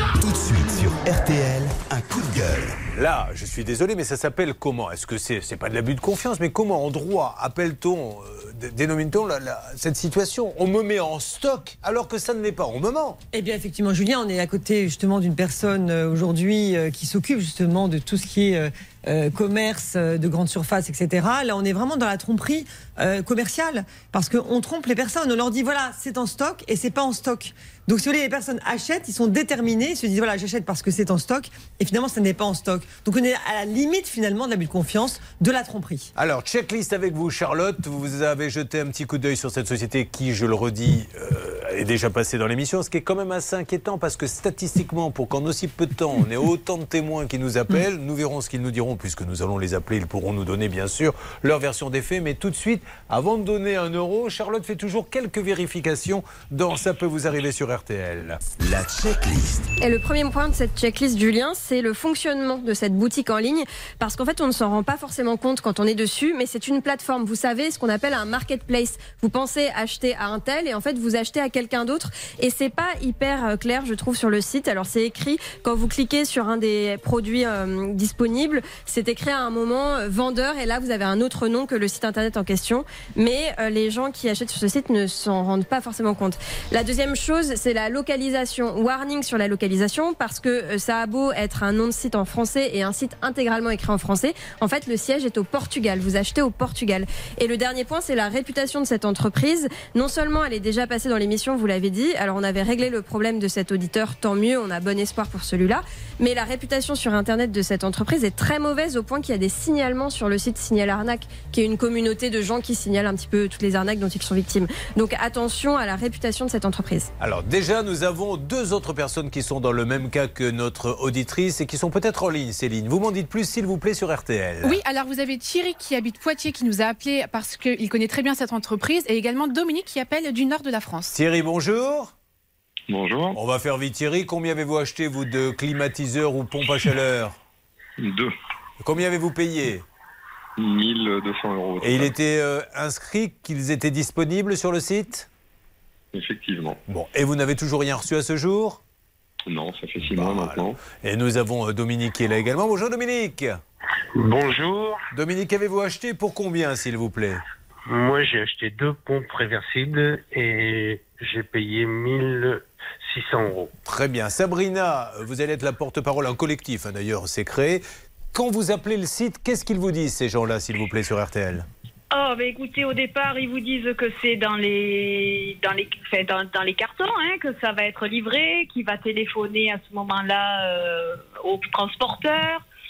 Tout de suite sur RTL, un coup de gueule. Là, je suis désolé, mais ça s'appelle comment? Est-ce que c'est c'est pas de l'abus de confiance, mais comment en droit appelle-t-on, euh, dé- dénomine-t-on cette situation? On me met en stock alors que ça ne l'est pas. On me ment. Eh bien, effectivement, Julien, on est à côté justement d'une personne euh, aujourd'hui euh, qui s'occupe justement de tout ce qui est euh, commerce euh, de grande surface, etc. Là, on est vraiment dans la tromperie euh, commerciale parce qu'on trompe les personnes. On leur dit voilà, c'est en stock et c'est pas en stock. Donc, si vous voulez, les personnes achètent, ils sont déterminés, ils se disent voilà, j'achète parce que c'est en stock et finalement, ça n'est pas en stock. Donc, on est à la limite finalement de l'abus de confiance, de la tromperie. Alors, checklist avec vous, Charlotte. Vous avez jeté un petit coup d'œil sur cette société qui, je le redis, est déjà passée dans l'émission. Ce qui est quand même assez inquiétant parce que statistiquement, pour qu'en aussi peu de temps, on ait autant de témoins qui nous appellent, nous verrons ce qu'ils nous diront puisque nous allons les appeler. Ils pourront nous donner, bien sûr, leur version des faits. Mais tout de suite, avant de donner un euro, Charlotte fait toujours quelques vérifications dans Ça peut vous arriver sur RTL. La checklist. Et le premier point de cette checklist, Julien, c'est le fonctionnement de cette boutique en ligne. Parce qu'en fait, on ne s'en rend pas forcément compte quand on est dessus, mais c'est une plateforme. Vous savez, ce qu'on appelle un marketplace. Vous pensez acheter à un tel et en fait, vous achetez à quelqu'un d'autre. Et c'est pas hyper euh, clair, je trouve, sur le site. Alors c'est écrit quand vous cliquez sur un des produits euh, disponibles, c'est écrit à un moment euh, vendeur et là vous avez un autre nom que le site internet en question. Mais euh, les gens qui achètent sur ce site ne s'en rendent pas forcément compte. La deuxième chose, c'est la localisation. Warning sur la localisation parce que euh, ça a beau être un nom de site en français et un site intégralement écrit en français. En fait, le siège est au Portugal. Vous achetez au Portugal. Et le dernier point, c'est la réputation de cette entreprise. Non seulement elle est déjà passée dans l'émission, vous l'avez dit. Alors on avait réglé le problème de cet auditeur, tant mieux. On a bon espoir pour celui-là. Mais la réputation sur Internet de cette entreprise est très mauvaise au point qu'il y a des signalements sur le site Signal Arnaque, qui est une communauté de gens qui signalent un petit peu toutes les arnaques dont ils sont victimes. Donc attention à la réputation de cette entreprise. Alors déjà, nous avons deux autres personnes qui sont dans le même cas que notre auditrice et qui sont peut-être en ligne, Céline. Vous m'en dites plus, s'il vous plaît, sur RTL. Oui, alors vous avez Thierry qui habite Poitiers qui nous a appelé parce qu'il connaît très bien cette entreprise et également Dominique qui appelle du nord de la France. Thierry, bonjour. Bonjour. On va faire vite, Thierry. Combien avez-vous acheté, vous, de climatiseurs ou pompes à chaleur? Deux. Combien avez-vous payé 1200 euros. Et il était euh, inscrit qu'ils étaient disponibles sur le site Effectivement. Bon, et vous n'avez toujours rien reçu à ce jour Non, ça fait six mois maintenant. Et nous avons euh, Dominique qui est là également. Bonjour Dominique. Bonjour. Dominique, avez-vous acheté pour combien, s'il vous plaît? Moi, j'ai acheté deux pompes réversibles et j'ai payé 1600 euros. Très bien. Sabrina, vous allez être la porte-parole, un collectif hein, d'ailleurs, c'est créé. Quand vous appelez le site, qu'est-ce qu'ils vous disent, ces gens-là, s'il vous plaît, sur RTL Oh, bah écoutez, au départ, ils vous disent que c'est dans les, dans les, dans, les cartons, hein, que ça va être livré, qu'il va téléphoner à ce moment-là euh, au transporteur,